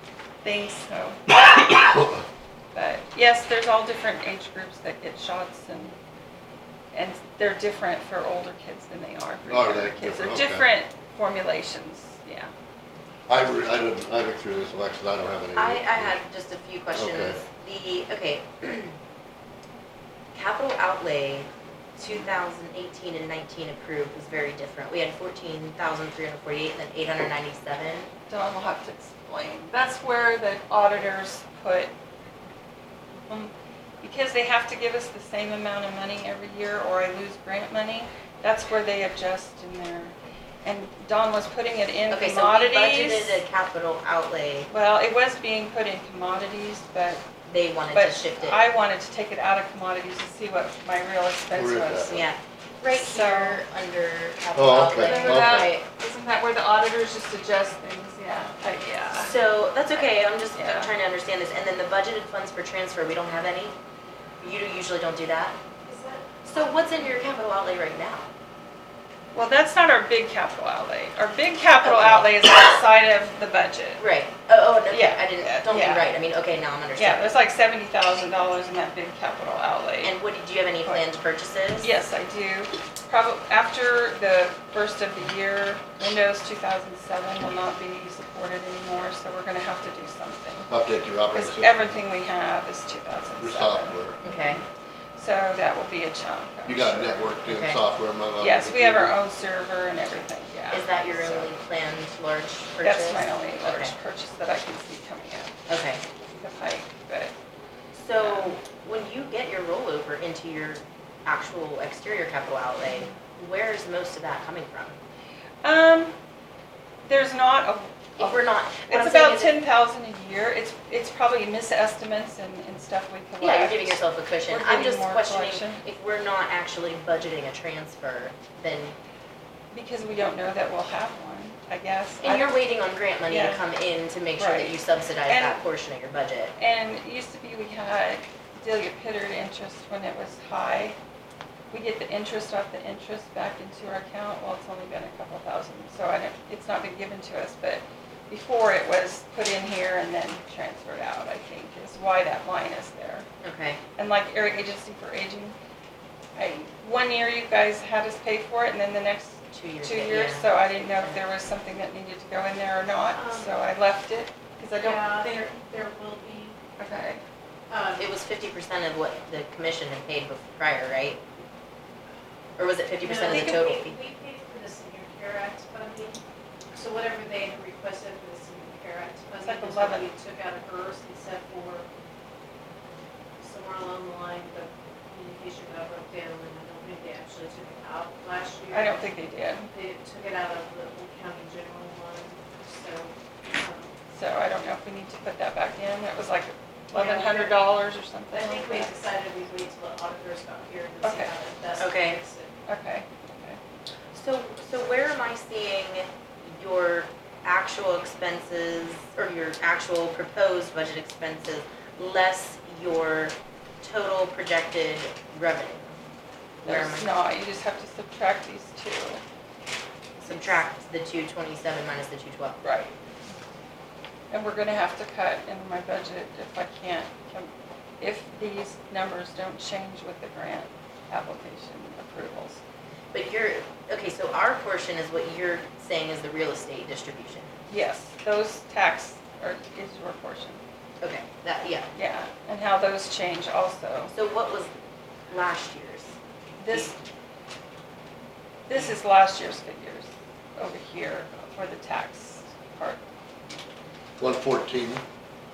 things, so. But yes, there's all different age groups that get shots and, and they're different for older kids than they are for Oh, younger they're kids. They're different, okay. different formulations, yeah. I, re- I didn't, I looked through this, Alexis, I don't have any. I, I had just a few questions. The, okay. Capital outlay, two thousand eighteen and nineteen approved was very different. We had fourteen thousand three hundred forty-eight and then eight hundred ninety-seven. Don will have to explain. That's where the auditors put, um, because they have to give us the same amount of money every year or I lose grant money, that's where they adjust in there. And Don was putting it in Okay, so we budgeted a commodities. capital outlay, Well, it was being put in commodities, but, they wanted to but shift it. I wanted to take it out of commodities to see what my real expense Where is was. Yeah, right So- here, under capital Oh, okay, outlay. Remember that? Right. Isn't that where the auditors just adjust things? Yeah, but yeah. So, that's okay, I'm just, Yeah. I'm trying to understand this, and then the budgeted funds for transfer, we don't have any? You do- usually don't do that? So what's in your capital outlay right now? Well, that's not our big capital outlay. Our big capital Okay. outlay is outside of the budget. Right, oh, oh, okay, Yeah, I yeah, didn't, don't be yeah. right, I mean, okay, now I'm Yeah, understanding. there's like seventy thousand dollars in that big capital outlay. And what, do you have any planned purchases? Yes, I do. Probably after the first of the year, Windows two thousand seven will not be supported anymore, so we're gonna have to do something. Update your Because operating system. everything we have is two thousand Your seven. software. Okay, So that will be a chunk. I'm You got sure. a network doing Okay. software, among other Yes, we have our computers. own server and everything, yeah. is that your So only planned large purchase? That's my only large Okay. purchase that I can see coming up. Okay, the pike, but so when you get your rollover into your actual exterior capital outlay, where is most of that coming from? um, there's not a. If we're not, what I'm It's saying about is. ten thousand a year. It's it's probably misestimates and, and stuff we collect. Yeah, you're giving yourself a cushion. We're I'm getting just more questioning, collection. if we're not actually budgeting a transfer, then, because we don't know that we'll have one. I guess. I- and you're waiting on grant money Yeah. to come in to make sure Right. that you subsidize And- that portion of your budget. And it used to be we had Delia Pittard interest when it was high. We get the interest off the interest back into our account. Well, it's only been a couple thousand, so I don't, it's not been given to us, but before it was put in here and then transferred out, I think, is why that line is there. Okay. and like Area Agency for Aging, I, one year you guys had us pay for it, and then the next Two years. two yeah. years, so I didn't know if there was something that needed to go in there or not, Um, so I left it, because I Yeah, don't there, think, there will be, okay. um, It was fifty percent of what the commission had paid bef- prior, right? Or was it fifty percent No, of we- the total we- fee? We paid for the Senior Care Act funding, so whatever they had requested for the Senior Care Act It's funding. like is what 11. We took out of hers and set for somewhere along the line, the communication got broke down, and I don't think they actually took it out last year. I don't think they did, They took it out of the Old County General line, so, um, so I don't know if we need to put that back in, it was like eleven hundred dollars or something. I think we like decided we'd wait till the auditors got here and see Okay. how to best Okay. fix it. that. Okay, okay. So, so where am I seeing your actual expenses or your actual proposed budget expenses less your total projected revenue? Where am There's I not, you just have to subtract these two. subtract the two twenty-seven minus the two twelve? Right. And we're gonna have to cut in my budget if I can't, com- if these numbers don't change with the grant application approvals. But you're, okay, so our portion is what you're saying is the real estate distribution. Yes, those tax are, is your portion, Okay, that, yeah. yeah, and how those change also. So what was last year's? This, this is last year's figures over here for the tax part, One fourteen,